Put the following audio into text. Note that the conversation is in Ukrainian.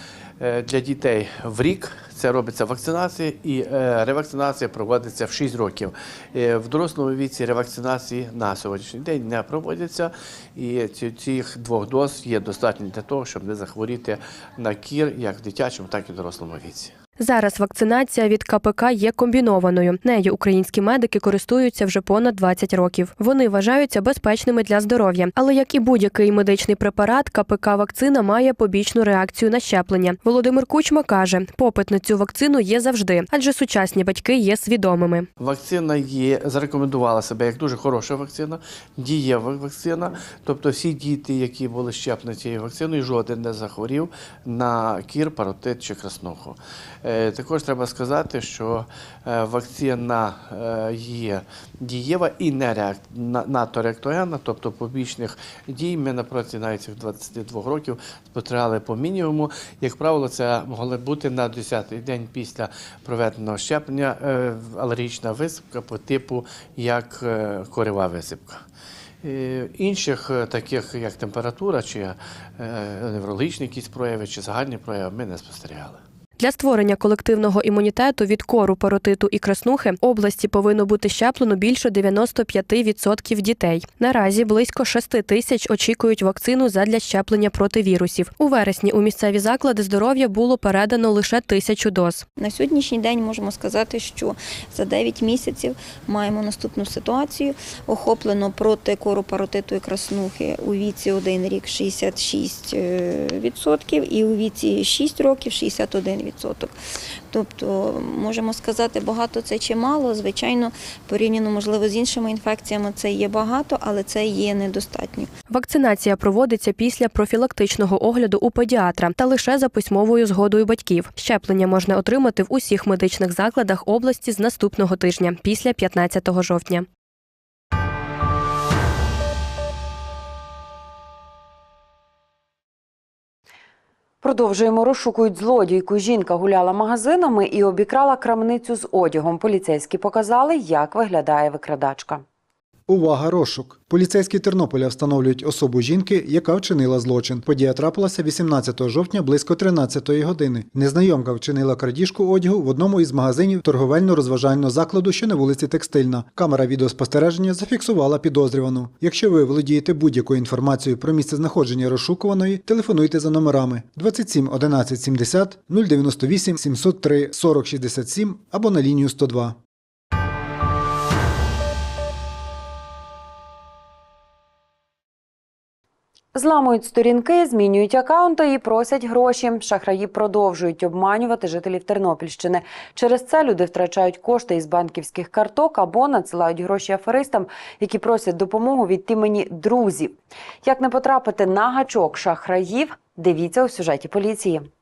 для дітей в рік. Це робиться вакцинація і е, ревакцинація проводиться в 6 років. Е, В дорослому віці ревакцинації на сьогоднішній день не проводяться, і цих двох доз є достатньо для того, щоб не захворіти на кір як в дитячому, так і в дорослому віці. Зараз вакцинація від КПК є комбінованою. Нею українські медики користуються вже понад 20 років. Вони вважаються безпечними для здоров'я. Але як і будь-який медичний препарат, КПК вакцина має побічну реакцію на щеплення. Володимир Кучма каже, попит на цю вакцину є завжди, адже сучасні батьки є свідомими. Вакцина є зарекомендувала себе як дуже хороша вакцина, дієва вакцина. Тобто всі діти, які були щеплені цією вакциною, жоден не захворів на кір, паротит чи краснуху. Е, Також треба сказати, що е, вакцина е, є дієва і не реак... на- надто тобто побічних дій ми на протязі навіть цих 22 років спостерігали по мінімуму. Як правило, це могли бути на 10-й день після проведеного щеплення алергічна висипка по типу як корова висипка. Інших таких, як температура, чи неврологічні якісь прояви, чи загальні прояви, ми не спостерігали. Для створення колективного імунітету від кору, паротиту і краснухи області повинно бути щеплено більше 95% дітей. Наразі близько 6 тисяч очікують вакцину задля щеплення проти вірусів. У вересні у місцеві заклади здоров'я було передано лише тисячу доз. На сьогоднішній день можемо сказати, що за 9 місяців маємо наступну ситуацію. Охоплено проти кору паротиту і краснухи у віці 1 рік 66% і у віці 6 років 61%. Тобто, можемо сказати, багато це чи мало. Звичайно, порівняно, можливо, з іншими інфекціями це є багато, але це є недостатньо. Вакцинація проводиться після профілактичного огляду у педіатра та лише за письмовою згодою батьків. Щеплення можна отримати в усіх медичних закладах області з наступного тижня, після 15 жовтня. Продовжуємо розшукують злодійку. Жінка гуляла магазинами і обікрала крамницю з одягом. Поліцейські показали, як виглядає викрадачка. Увага, розшук. Поліцейські Тернополя встановлюють особу жінки, яка вчинила злочин. Подія трапилася 18 жовтня близько 13 години. Незнайомка вчинила крадіжку одягу в одному із магазинів торговельно-розважального закладу, що на вулиці Текстильна. Камера відеоспостереження зафіксувала підозрювану. Якщо ви володієте будь-якою інформацією про місце знаходження розшукуваної, телефонуйте за номерами 27 11 70 098 703 40 67 або на лінію 102. Зламують сторінки, змінюють акаунти і просять гроші. Шахраї продовжують обманювати жителів Тернопільщини. Через це люди втрачають кошти із банківських карток або надсилають гроші аферистам, які просять допомогу від імені друзів. Як не потрапити на гачок шахраїв? Дивіться у сюжеті поліції.